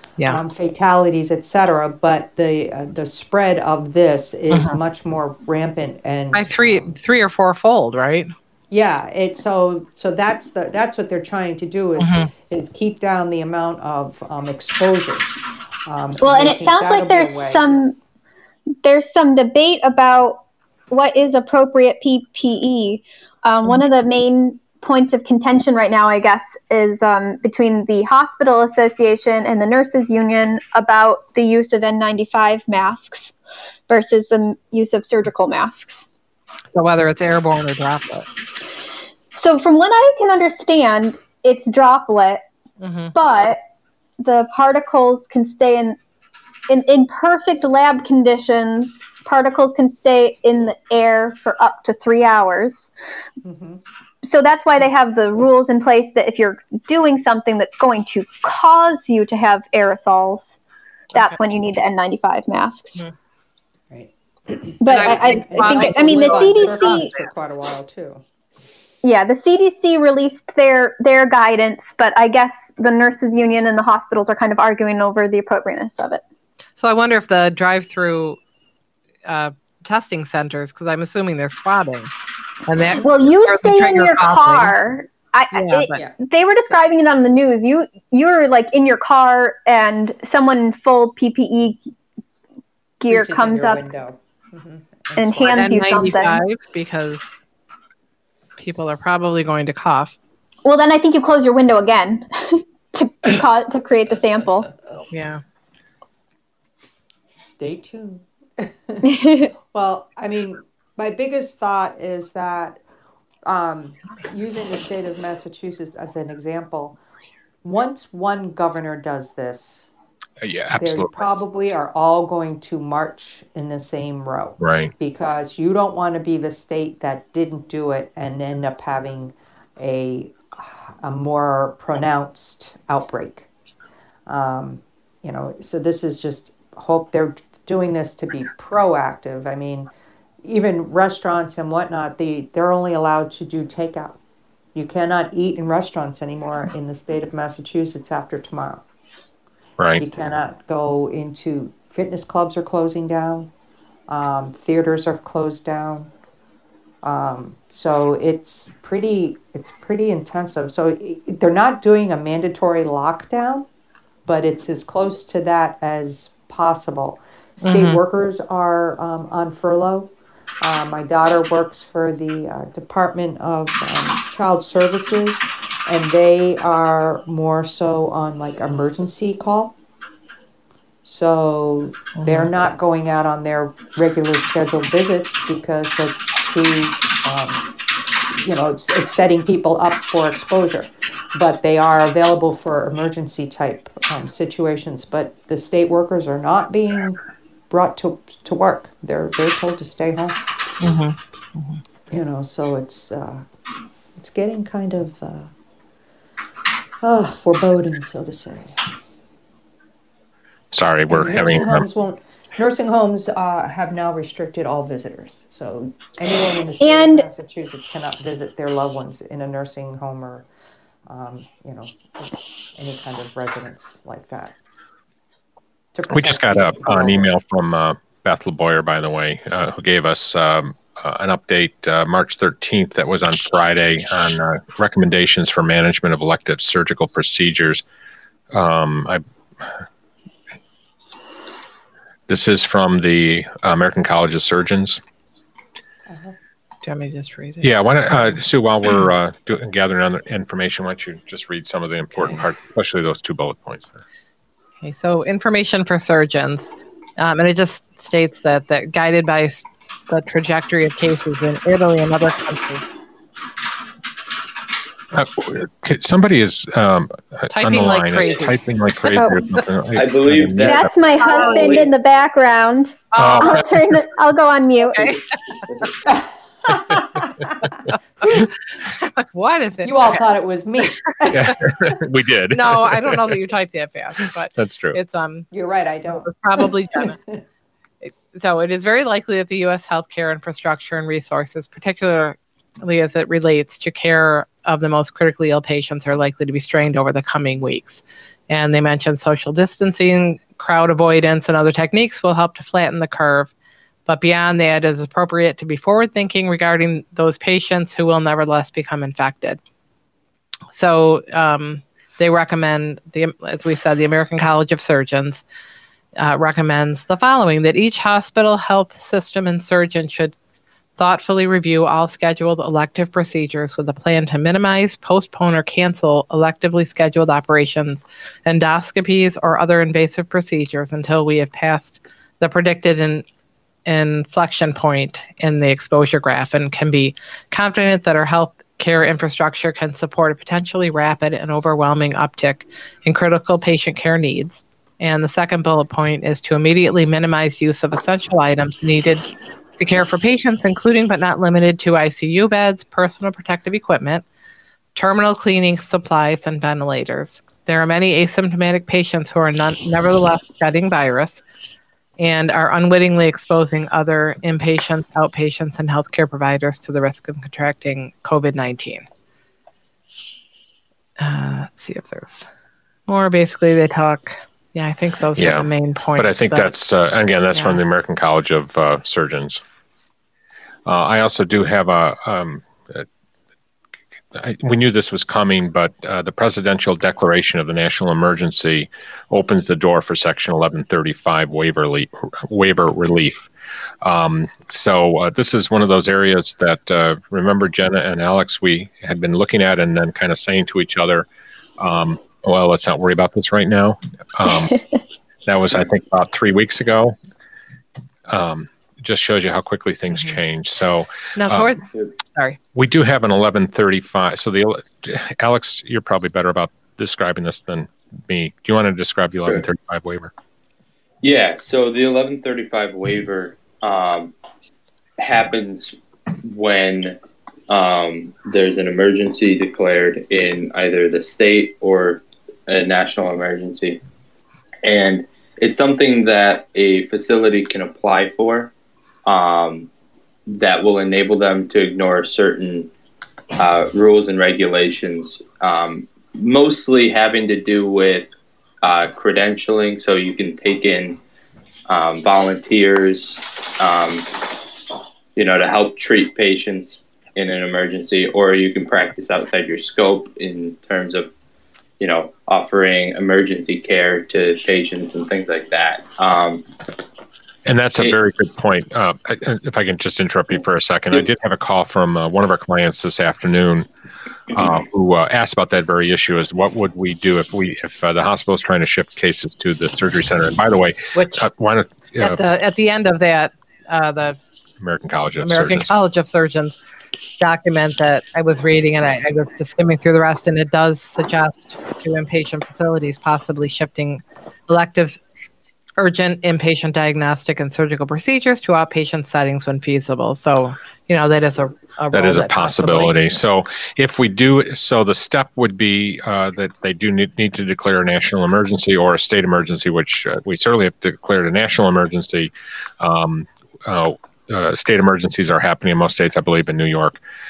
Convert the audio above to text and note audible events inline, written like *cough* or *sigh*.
Yeah. um, fatalities, etc. But the uh, the spread of this is Mhm. much more rampant and By three, three or four fold, right? yeah, it's so so that's the that's what they're trying to do is Mhm. is keep down the amount of um, exposures. Um, Well, and they it sounds like there's some there's some debate about what is appropriate PPE. Um, One of the main points of contention right now, I guess, is um, between the hospital association and the nurses union about the use of N95 masks versus the use of surgical masks. So whether it's airborne or droplet. So, from what I can understand, it's droplet, hmm but the particles can stay in, in in perfect lab conditions particles can stay in the air for up to three hours Mhm. so that's why they have the rules in place that if you're doing something that's going to cause you to have aerosols that's when you need the n95 masks Mhm. Right. but And I I, I, think I think also I mean the CDC for quite a while too. Yeah, the CDC released their their guidance, but I guess the nurses union and the hospitals are kind of arguing over the appropriateness of it. So I wonder if the drive-through uh, testing centers, because I'm assuming they're swabbing, and that Well, you stay in your coughing. car. I, I- Yeah, it- but- they were describing it on the news. You you're like in your car, and someone in full PPE gear Reaches comes up. window. Mhm. And swats. hands you something. N95 because people are probably going to cough. Well, then I think you close your window again *laughs* to *laughs* cause, to create the sample. Yeah. Stay tuned. *laughs* Well, I mean, my biggest thought is that um, using the state of Massachusetts as an example, once one governor does this, Uh, yeah, they probably are all going to march in the same row Right. because you don't want to be the state that didn't do it and end up having a a more pronounced outbreak. Um, you know, so this is just hope they're doing this to be proactive. I mean, even restaurants and whatnot, they they're only allowed to do takeout. You cannot eat in restaurants anymore in the state of Massachusetts after tomorrow. You Right. cannot go into fitness clubs are closing down, um, theaters are closed down. Um, so it's pretty it's pretty intensive. So i- they're not doing a mandatory lockdown, but it's as close to that as possible. State Mhm. workers are um, on furlough. Uh, my daughter works for the uh, Department of um, Child Services, and they are more so on like emergency call. So they're not going out on their regular scheduled visits because it's too, um, you know, it's, it's setting people up for exposure. But they are available for emergency type um, situations. But the state workers are not being brought to, to work. They're they're told to stay home. Mhm. You know, so it's uh, it's getting kind of uh, uh, foreboding, so to say. Sorry, we're And having. nursing homes won't. Nursing homes uh, have now restricted all visitors, so anyone in the state And- of Massachusetts cannot visit their loved ones in a nursing home or, um, you know, any kind of residence like that. We just got a, an email from uh, Beth LeBoyer, by the way, uh, who gave us um, uh, an update uh, March 13th. That was on Friday on uh, recommendations for management of elective surgical procedures. Um, I, this is from the American College of Surgeons. Do you want me to just read it? Yeah, why don't, uh, Sue, while we're uh, doing, gathering other information, why don't you just read some of the important parts, especially those two bullet points there. Okay, so information for surgeons, um, and it just states that that guided by the trajectory of cases in Italy and other countries. Uh, somebody is um, on Typing the like line crazy. is typing like crazy. Oh. or something. I believe that- That's my husband in the background. Oh. I'll turn. I'll go on mute. Okay. *laughs* what is it? you all Okay. thought it was me. Yeah, *laughs* we did. No, I don't know that you typed that fast, but That's true. it's um You're right. I don't. probably Jenna. *laughs* so it is very likely that the U.S. healthcare infrastructure and resources, particularly as it relates to care of the most critically ill patients, are likely to be strained over the coming weeks. And they mentioned social distancing, crowd avoidance, and other techniques will help to flatten the curve. But beyond that, it is appropriate to be forward thinking regarding those patients who will nevertheless become infected. So um, they recommend, the, as we said, the American College of Surgeons uh, recommends the following that each hospital, health system, and surgeon should thoughtfully review all scheduled elective procedures with a plan to minimize, postpone, or cancel electively scheduled operations, endoscopies, or other invasive procedures until we have passed the predicted in, inflection point in the exposure graph and can be confident that our health care infrastructure can support a potentially rapid and overwhelming uptick in critical patient care needs. And the second bullet point is to immediately minimize use of essential items needed to care for patients, including but not limited to ICU beds, personal protective equipment, terminal cleaning supplies, and ventilators. There are many asymptomatic patients who are non- nevertheless shedding virus and are unwittingly exposing other inpatients, outpatients, and healthcare providers to the risk of contracting COVID 19. Uh, let's see if there's more. Basically, they talk. Yeah, I think those Yeah, are the main points. but I think that- that's uh, again that's from the American College of uh, Surgeons. Uh, I also do have a. Um, I, we knew this was coming, but uh, the presidential declaration of the national emergency opens the door for Section 1135 waiver le- waiver relief. Um, so uh, this is one of those areas that uh, remember Jenna and Alex we had been looking at and then kind of saying to each other, um, "Well, let's not worry about this right now." Um, *laughs* that was, I think, about three weeks ago. Um, just shows you how quickly things Mhm. change. So Now, toward, sorry. we do have an 1135. So the Alex, you're probably better about describing this than me. Do you want to describe the 1135 waiver? Yeah, so the 1135 waiver um, happens when um, there's an emergency declared in either the state or a national emergency. And it's something that a facility can apply for um, that will enable them to ignore certain uh, rules and regulations, um, mostly having to do with uh, credentialing. So you can take in um, volunteers, um, you know, to help treat patients in an emergency, or you can practice outside your scope in terms of, you know, offering emergency care to patients and things like that. Um, And that's a very good point. Uh, if I can just interrupt you for a second, I did have a call from uh, one of our clients this afternoon uh, who uh, asked about that very issue: is what would we do if we if uh, the hospital is trying to shift cases to the surgery center? And by the way, Which uh, why don't uh, at the at the end of that, uh, the American College of American Surgeons? College of Surgeons document that I was reading, and I, I was just skimming through the rest, and it does suggest to inpatient facilities possibly shifting elective, urgent inpatient diagnostic and surgical procedures to outpatient settings when feasible. So, you know, that is a, a That is a possibly- possibility. So if we do, so the step would be uh, that they do need, need to declare a national emergency or a state emergency, which uh, we certainly have declared a national emergency. Um, uh, uh, state emergencies are happening in most states, I believe, in New York.